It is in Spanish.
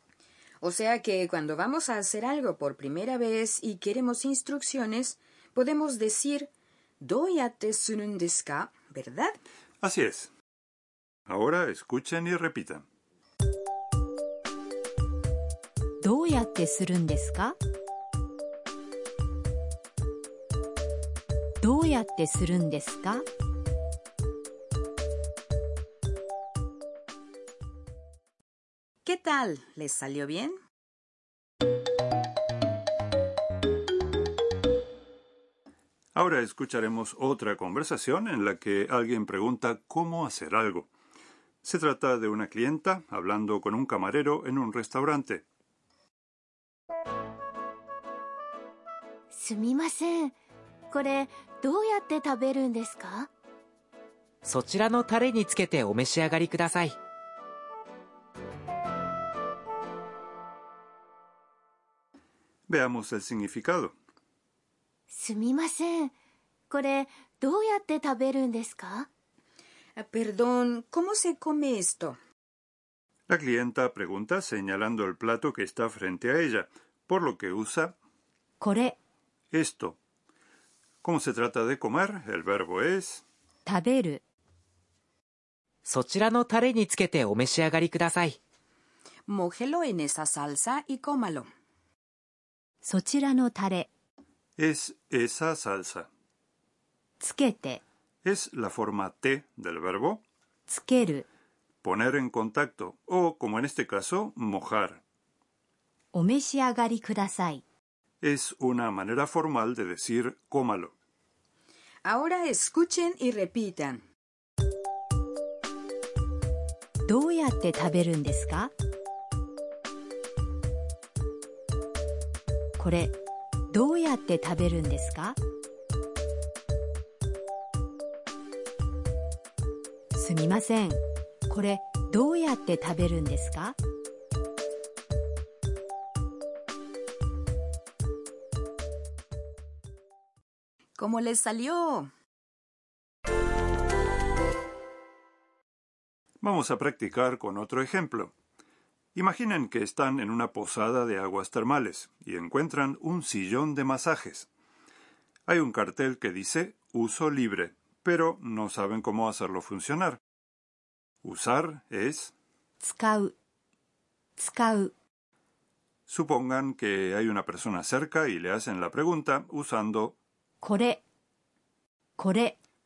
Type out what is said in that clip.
O sea que cuando vamos a hacer algo por primera vez y queremos instrucciones, podemos decir doyate sunun deska, ¿verdad? Así es. Ahora escuchen y repitan. Doyate surun deska? どうやってするんですか「¿Qué tal? ¿Les salió bien?」Ahora escucharemos otra conversación en la que alguien pregunta cómo hacer algo. Se trata de una clienta hablando con un camarero en un restaurante. すみませんこれどうやって食べるんですかそちらのタレにつけてお召し上がりください Veamos el significado. すみません。これ、どうやって食べるんですか Ah, Perdón, ¿cómo se come esto? La clienta pregunta señalando el plato que está frente a ella, por lo que usa これ、esto. Como se trata de comer, el verbo es 食べる。そちらのタレにつけてお召し上がりください。Mójelo en esa salsa y cómalo. そちらのタレ、es esa salsa. つけて、Es la forma T del verbo つける。poner en contacto o, como en este caso, mojar es una manera formal de decir cómalo. Ahora escuchen y repitan. どうやって食べるんですかこれどうやって食べるんですかすみませんこれどうやって食べるんですか ¿Cómo les salió? Vamos a practicar con otro ejemplo. Imaginen que están en una posada de aguas termales y encuentran un sillón de masajes. Hay un cartel que dice uso libre, pero no saben cómo hacerlo funcionar. Usar es Supongan que hay una persona cerca y le hacen la pregunta usando これ。これ。